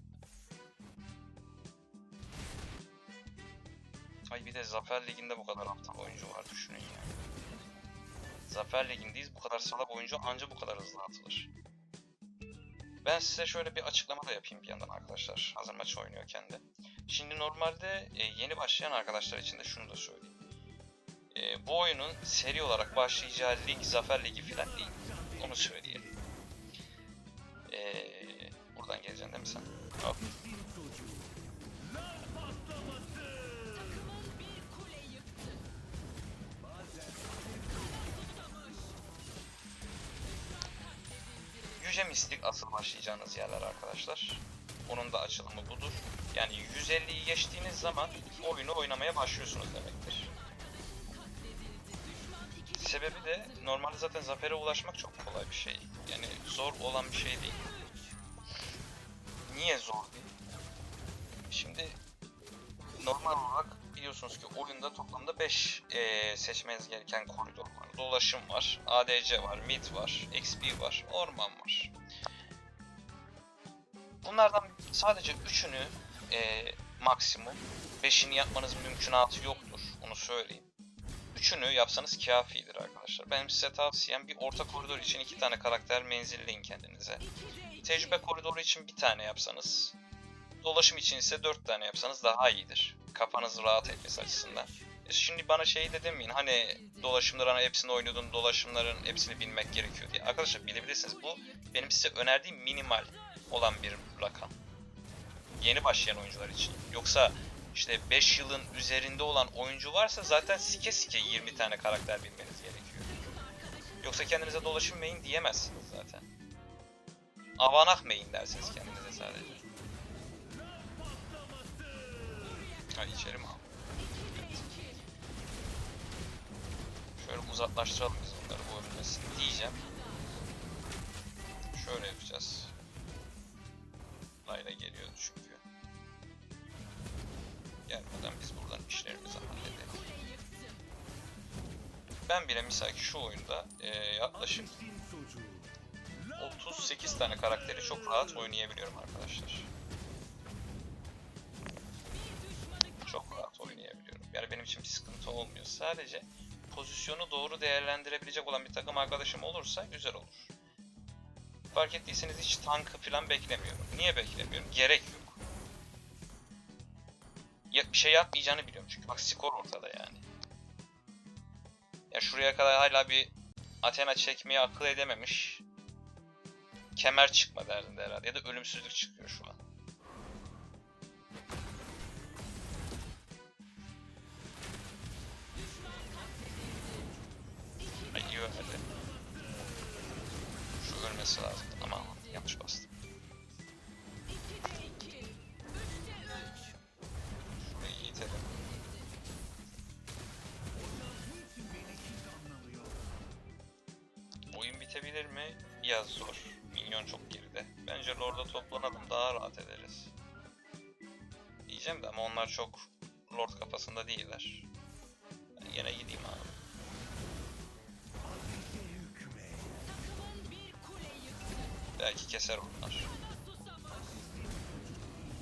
Ligi'nde bu kadar aptal oyuncu var düşünün ya. Zafer Ligi'ndeyiz bu kadar salak oyuncu anca bu kadar hızlı atılır. Ben size şöyle bir açıklama da yapayım bir yandan arkadaşlar. Hazır maç oynuyorken de. Şimdi normalde e, yeni başlayan arkadaşlar için de şunu da söyleyeyim. E, bu oyunun seri olarak başlayacağı lig Zafer Ligi falan değil. Onu söyleyelim. Ee, buradan geleceksin değil mi sen? Hop. Yüce Mistik asıl başlayacağınız yerler arkadaşlar. Onun da açılımı budur. Yani 150'yi geçtiğiniz zaman oyunu oynamaya başlıyorsunuz demektir. Sebebi de normalde zaten zafere ulaşmak çok kolay bir şey. Yani zor olan bir şey değil. Niye zor değil? Şimdi normal olarak biliyorsunuz ki oyunda toplamda 5 seçmeniz gereken koridor var. Dolaşım var, ADC var, mid var, XP var, orman var. Bunlardan sadece 3'ünü eee maksimum, 5'ini yapmanız mümkünatı yoktur. Onu söyleyeyim. Üçünü yapsanız kafidir arkadaşlar. Benim size tavsiyem bir orta koridor için iki tane karakter menzilleyin kendinize. Tecrübe koridoru için bir tane yapsanız, dolaşım için ise dört tane yapsanız daha iyidir. Kafanız rahat etmesi açısından. E Şimdi bana şey de demeyin hani dolaşımların hepsini oynuyordun, dolaşımların hepsini bilmek gerekiyor diye. Arkadaşlar bilebilirsiniz bu benim size önerdiğim minimal olan bir rakam. Yeni başlayan oyuncular için. Yoksa işte 5 yılın üzerinde olan oyuncu varsa zaten sike sike 20 tane karakter bilmeniz gerekiyor. Yoksa kendinize dolaşım main diyemezsiniz zaten. Avanak main dersiniz kendinize sadece. Ha içeri mi? Evet. Şöyle uzaklaştıralım biz onları bu ölmesin diyeceğim. Şöyle yapacağız. Layla geliyordu çünkü. Gelmeden biz buradan işlerimizi halledelim. Ben bile misal ki şu oyunda eee, yaklaşık Ateşin çocuğu. 38 tane karakteri çok rahat oynayabiliyorum arkadaşlar. Benim için bir sıkıntı olmuyor. Sadece pozisyonu doğru değerlendirebilecek olan bir takım arkadaşım olursa güzel olur. Fark ettiyseniz hiç tankı falan beklemiyorum. Niye beklemiyorum? Gerek yok. Ya, bir şey yapmayacağını biliyorum çünkü bak skor ortada yani. Ya şuraya kadar hala bir Athena çekmeyi akıl edememiş. Kemer çıkma derdinde herhalde ya da ölümsüzlük çıkıyor şu an. Şu ölmesi lazım ama yanlış bastım. Oyun bitebilir mi? Biraz zor. Minyon çok geride. Bence Lord'a toplanalım daha rahat ederiz. Diyeceğim de ama onlar çok Lord kafasında değiller. Ben yine gideyim abi. Belki keser. Susamış.